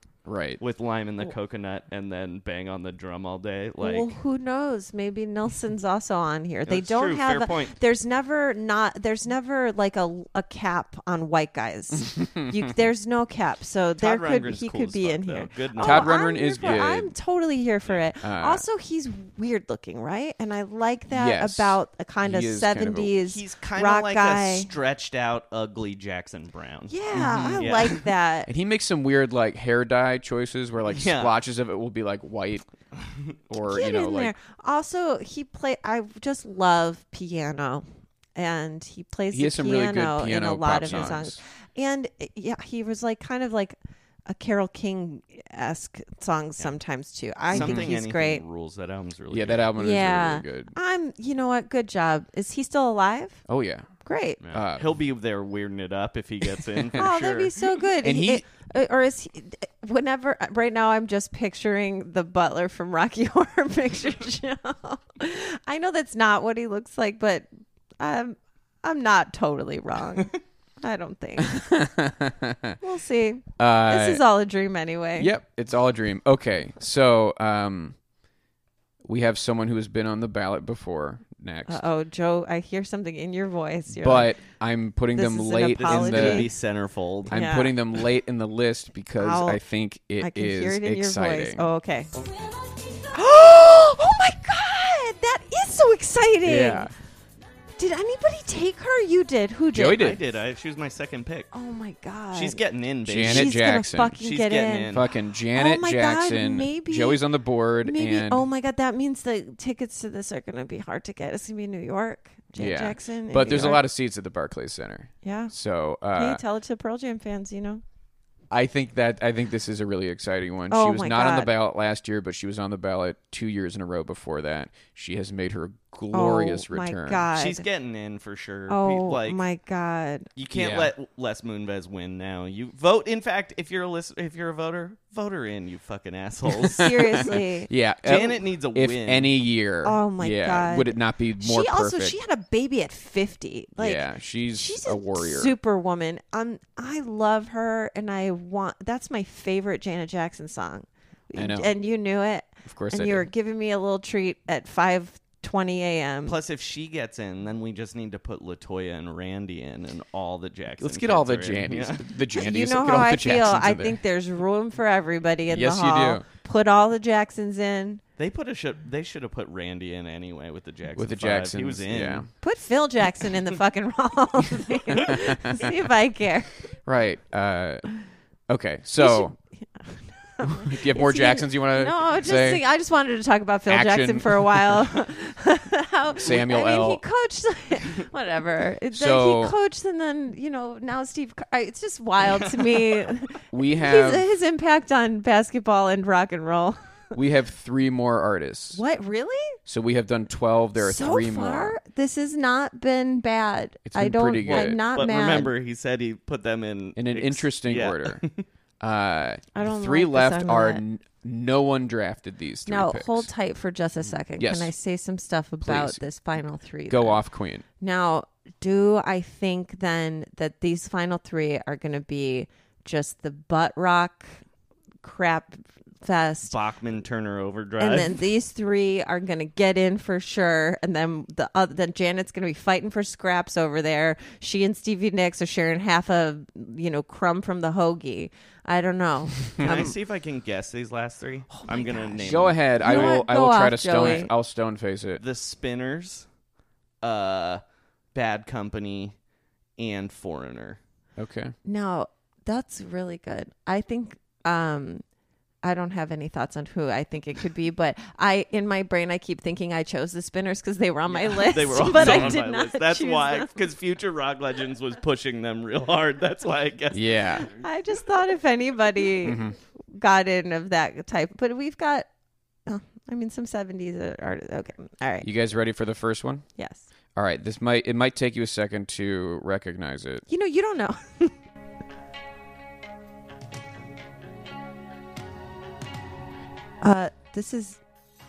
right, with Lime in the Coconut and then Bang on the Drum all day. Like well, who knows? Maybe Nelson's also on here. They That's don't true. have. Fair a- point. There's never not. There's never like a, a cap on white guys. you, there's no cap, so there could Rundgren's he cool could as be fuck, in though. here. Good Oh, Todd Rundgren I'm here is for- I'm good. totally here for it. Uh, also, he's weird looking, right? And I like that Yes. about a kind of He is kind of a- seventies he's kind of rock like guy. a stretched out ugly Jackson Brown. yeah, I Mm-hmm. Yeah. like that. and he makes some weird like hair dye choices where like Yeah. splotches of it will be like white, or Get you know in like there. Also, he play. I just love piano, and he plays. He the has some really piano good in a piano lot pop of his songs. songs. And uh, yeah, he was like kind of like a Carol King esque songs sometimes too. I Something think he's Anything great. Rules that album's really yeah good. that album yeah, is really, really good. I'm. You know what? Good job. Is he still alive? Oh yeah, Great. Uh, He'll be there weirding it up if he gets in. For Oh, sure. that'd be so good. And He- he- uh, or is he, whenever uh, right now I'm just picturing the butler from Rocky Horror Picture Show. I know that's not what he looks like, but I'm I'm not totally wrong. I don't think. we'll see. uh, This is all a dream anyway. Yep, it's all a dream. Okay, so um, we have someone who has been on the ballot before next, Oh, Joe, I hear something in your voice. You're like, but I'm putting This them is an late in apology. It's gonna be the. centerfold. I'm Yeah. putting them late in the list because I'll- I think it is I can hear it in your voice. exciting. Oh, okay. oh my god, that is so exciting. yeah, Did anybody take her? You did. Who did? Joey I did. did. I, she was my second pick. Oh my god. She's getting in, baby. Janet She's Jackson. Gonna fucking She's get getting in. in. Fucking Janet Oh my God, Jackson. maybe- Joey's on the board. Maybe. And oh my god, that means the tickets to this are gonna be hard to get. It's gonna be New York. Janet yeah. Jackson. in But New there's a York. lot of seats at the Barclays Center. yeah. So Can uh, you tell it to Pearl Jam fans? You know. I think that I think this is a really exciting one. Oh she was my not on the God. ballot last year, but she was on the ballot two years in a row before that. She has made her glorious oh return. my god. She's getting in for sure. Pe- Oh like my god. you can't Yeah. let Les Moonves win now. You vote. In fact, if you're a list, if you're a voter, vote her in. You fucking assholes. Seriously. Yeah, uh, Janet needs a if win. any year. Oh my yeah, God. Would it not be more she perfect? also she had a baby at 50 like yeah, she's, she's a warrior. superwoman um i love her and i want that's my favorite janet jackson song I know. and you knew it Of course and I you were did. giving me a little treat at 5 20 a.m Plus, if she gets in, then we just need to put Latoya and Randy in, and all the Jackson. Let's get all the kids are in. Jandies, Yeah. the Jandies. you know get how all i the feel Jacksons i in there. think there's room for everybody in Yes, the you hall do. put all the jacksons in They put a should. They should have put Randy in anyway with the Jackson. with the Five. Jacksons. he was in. Yeah, put phil jackson in the fucking hall of Fame. see if i care right. Uh, okay, so. Do you have more Is he- Jacksons you want to No, just say? think- I just wanted to talk about Phil Action. Jackson for a while. How, Samuel I mean, L. He coached, whatever. It's like So- he coached, and then you know now Steve. Car- I- It's just wild to me. we have His, his impact on basketball and rock and roll. we have three more artists. What really? So we have done twelve. There are so three far, more. this has not been bad. It's I been don't. pretty good. I'm not But mad. remember, he said he put them in in an ex- interesting yeah. order. Uh, I don't three like the left sound of are that. n- No one drafted these three Now, picks. hold tight for just a second. Yes. Can I say some stuff about Please. this final three? Go then? off, Queen. Now, do I think then that these final three are going to be just the butt rock crap fest? Bachman Turner Overdrive. And then these three are gonna get in for sure, and then the other, then Janet's gonna be fighting for scraps over there. She and Stevie Nicks are sharing half a you know crumb from the hoagie. I don't know. Can Um, I see if I can guess these last three? Oh I'm gonna name Go them. ahead. I You know will. what? I will Go try off, to stone. Joey. I'll stone face it. the Spinners, uh, Bad Company, and Foreigner. Okay. No, that's really good. I think um I don't have any thoughts on who I think it could be, but I in my brain I keep thinking I chose the spinners because they were on my list. They were also but I on did my not list. That's choose why, them. because Future Rock Legends was pushing them real hard. That's why I guess. Yeah. I just thought if anybody Mm-hmm. got in of that type, but we've got. Oh, I mean, some seventies are okay. All right. You guys ready for the first one? yes. All right. This might. It might take you a second to recognize it. You know, you don't know. uh, this is